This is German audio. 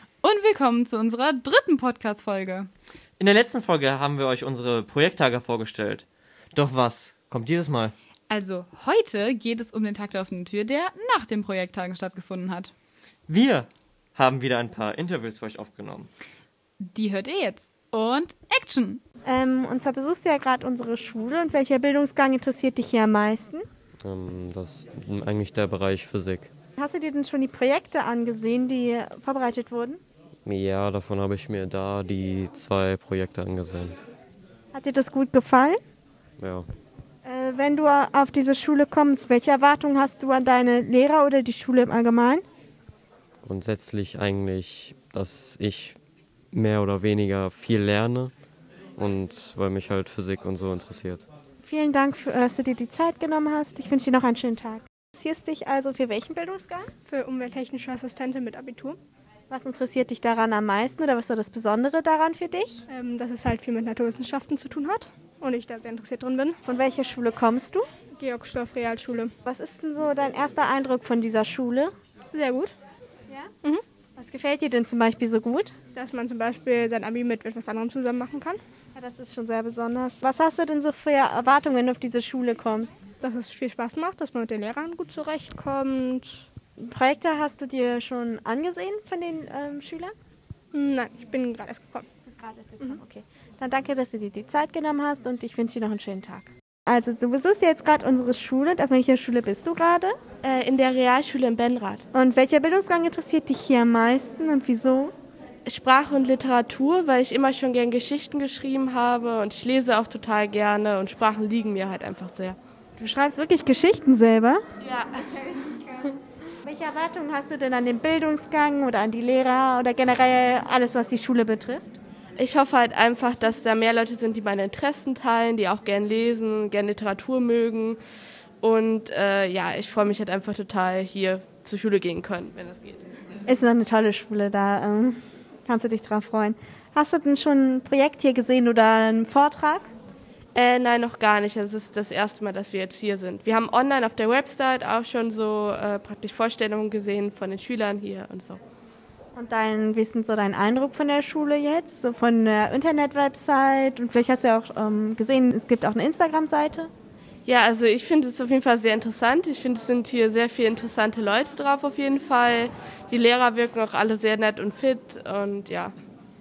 Und willkommen zu unserer dritten Podcast-Folge. In der letzten Folge haben wir euch unsere Projekttage vorgestellt. Doch was kommt dieses Mal? Also heute geht es um den Tag der offenen Tür, der nach den Projekttagen stattgefunden hat. Wir haben wieder ein paar Interviews für euch aufgenommen. Die hört ihr jetzt. Und Action! Ähm, und zwar besuchst du ja gerade unsere Schule und welcher Bildungsgang interessiert dich hier am meisten? Ähm, das ist eigentlich der Bereich Physik. Hast du dir denn schon die Projekte angesehen, die vorbereitet wurden? Ja, davon habe ich mir da die zwei Projekte angesehen. Hat dir das gut gefallen? Ja. Äh, wenn du auf diese Schule kommst, welche Erwartungen hast du an deine Lehrer oder die Schule im Allgemeinen? Grundsätzlich eigentlich, dass ich mehr oder weniger viel lerne und weil mich halt Physik und so interessiert. Vielen Dank, für- dass du dir die Zeit genommen hast. Ich wünsche dir noch einen schönen Tag. Interessierst dich also für welchen Bildungsgang? für umwelttechnische Assistentin mit Abitur. Was interessiert dich daran am meisten oder was war das Besondere daran für dich? Ähm, dass es halt viel mit Naturwissenschaften zu tun hat und ich da sehr interessiert drin bin. Von welcher Schule kommst du? Georg Stoff Realschule. Was ist denn so dein erster Eindruck von dieser Schule? Sehr gut, Was gefällt dir denn zum Beispiel so gut? dass man zum Beispiel sein Abi mit etwas anderem zusammen machen kann. Ja, das ist schon sehr besonders. Was hast du denn so für Erwartungen, wenn du auf diese Schule kommst? Dass es viel Spaß macht, dass man mit den Lehrern gut zurechtkommt. Projekte hast du dir schon angesehen von den ähm, Schülern? Hm, Nein, ich bin gerade erst gekommen. Bis gerade ist gekommen, okay. Dann danke, dass du dir die Zeit genommen hast und ich wünsche dir noch einen schönen Tag. Also, du besuchst ja jetzt gerade unsere Schule. Und auf welcher Schule bist du gerade? Äh, in der Realschule in Benrath. Und welcher Bildungsgang interessiert dich hier am meisten und wieso? Sprache und Literatur, weil ich immer schon gern Geschichten geschrieben habe und ich lese auch total gerne und Sprachen liegen mir halt einfach sehr. Du schreibst wirklich Geschichten selber? Ja. Welche Erwartungen hast du denn an den Bildungsgang oder an die Lehrer oder generell alles, was die Schule betrifft? Ich hoffe halt einfach, dass da mehr Leute sind, die meine Interessen teilen, die auch gern lesen, gern Literatur mögen. Und äh, ja, ich freue mich halt einfach total, hier zur Schule gehen können, wenn das geht. Ist noch eine tolle Schule da. Ähm, kannst du dich drauf freuen. Hast du denn schon ein Projekt hier gesehen oder einen Vortrag? Äh, nein, noch gar nicht. Es ist das erste Mal, dass wir jetzt hier sind. Wir haben online auf der Website auch schon so äh, praktisch Vorstellungen gesehen von den Schülern hier und so. Und dein Wissen, so dein Eindruck von der Schule jetzt, so von der Internet-Website und vielleicht hast du ja auch ähm, gesehen, es gibt auch eine Instagram-Seite. Ja, also ich finde es auf jeden Fall sehr interessant. Ich finde, es sind hier sehr viele interessante Leute drauf auf jeden Fall. Die Lehrer wirken auch alle sehr nett und fit und ja.